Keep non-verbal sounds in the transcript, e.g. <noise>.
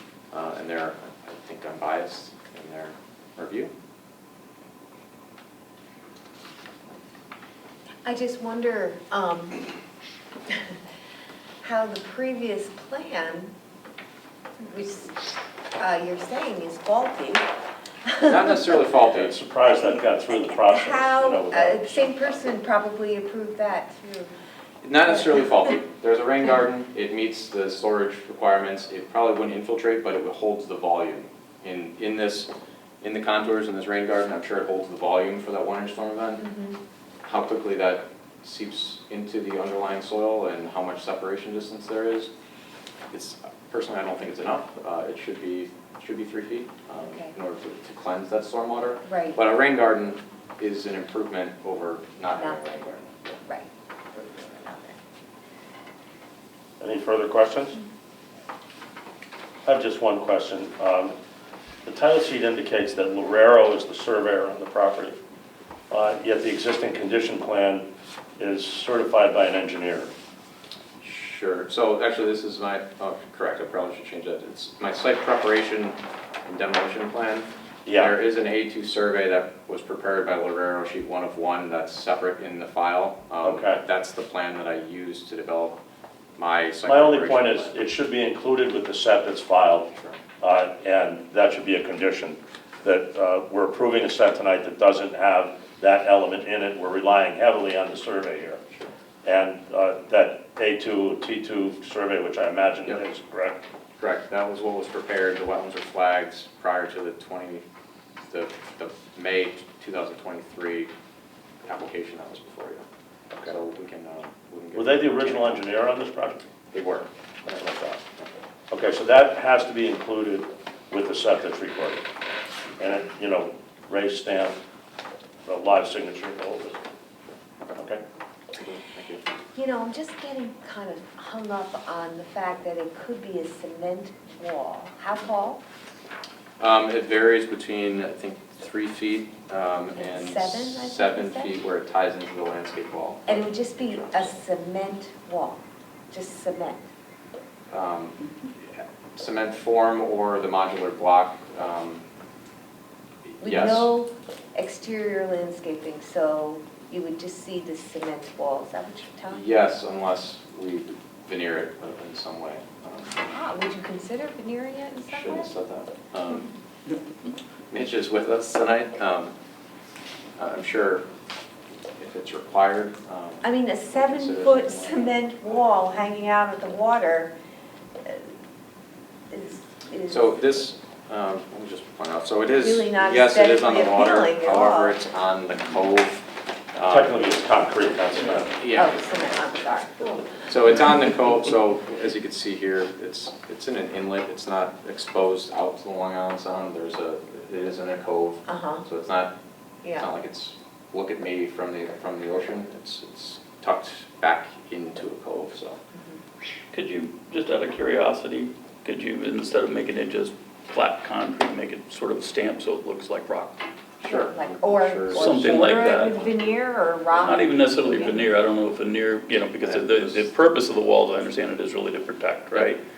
uh, and they're, I think I'm biased in their review. I just wonder um, <laughs> how the previous plan, which uh, you're saying is faulty. <laughs> Not necessarily faulty, I'm surprised that got through the process. you know, How, without- uh, same person probably approved that too. not necessarily faulty. There's a rain garden, it meets the storage requirements, it probably wouldn't infiltrate, but it holds the volume. In, in this, in the contours in this rain garden, I'm sure it holds the volume for that one inch storm event. how quickly that seeps into the underlying soil and how much separation distance there is. It's, personally, I don't think it's enough. Uh, It should be, should be three feet um, Okay. in order to to cleanse that stormwater. Right, But a rain garden is an improvement over not having a rain garden. right. Any further questions? I have just one question. Um, The title sheet indicates that Lorero is the surveyor on the property, uh, yet the existing condition plan is certified by an engineer. Sure, so actually, this is my, oh, correct, I probably should change that. It's my site preparation and demolition plan. Yeah. There is an A2 survey that was prepared by Lorero Sheet 1 of 1 that's separate in the file. Um, Okay. That's the plan that I used to develop my site My only point preparation is, it should be included with the set that's filed, plan. Sure. uh, and that should be a condition, that uh, we're approving a set tonight that doesn't have that element in it. We're relying heavily on the survey here. And uh, that A2, T2 survey, which I imagine Yep. is correct, Correct, that was what was prepared, the wetlands were flagged prior to the 20, the, the May 2023 application that was before you. So we can, uh, we can get. were they the original engineer on this project? They were. That's what I thought. Okay, so that has to be included with the set that's recorded. And, it, you know, raised stamp, the live signature, all of it. Okay? Thank you. You know, I'm just getting kind of hung up on the fact that it could be a cement wall. How tall? Um, it varies between, I think, three feet, um, and Seven, I think you seven said? feet where it ties into the landscape wall. And it would just be a cement wall, just cement. Um, cement form or the modular block, um, With yes. no exterior landscaping, so you would just see the cement walls, is that what you're telling me? Yes, unless we veneer it in some way. Um, Ah, would you consider veneering it in some Shouldn't have way? said that. Um, Mitch is with us tonight, um, I'm sure if it's required, um, I mean, Consider a it seven-foot something like cement wall hanging out of the water uh, is, is. So this, um, let me just point out, so it is, Really not yes, it is on the aesthetically water, appealing at all. however, it's on the cove. um, Technically, it's concrete, that's not. Oh, Yeah, cement, I'm sorry. so it's on the cove, so as you can see here, it's, it's in an inlet, it's not exposed out to the Long Island Sound, there's a, it is in a cove. Uh-huh, So it's not, it's not yeah, like it's, look at me from the, from the ocean, it's, it's tucked back into a cove, so. Could you, just out of curiosity, could you, instead of making it just flat concrete, make it sort of stamped so it looks like rock? Sure. like, or, Sure. or Something like veneer it that. with veneer or rock. Not even necessarily Okay. veneer, I don't know if veneer, you know, because the, the purpose of the walls, I understand it is really to protect, right?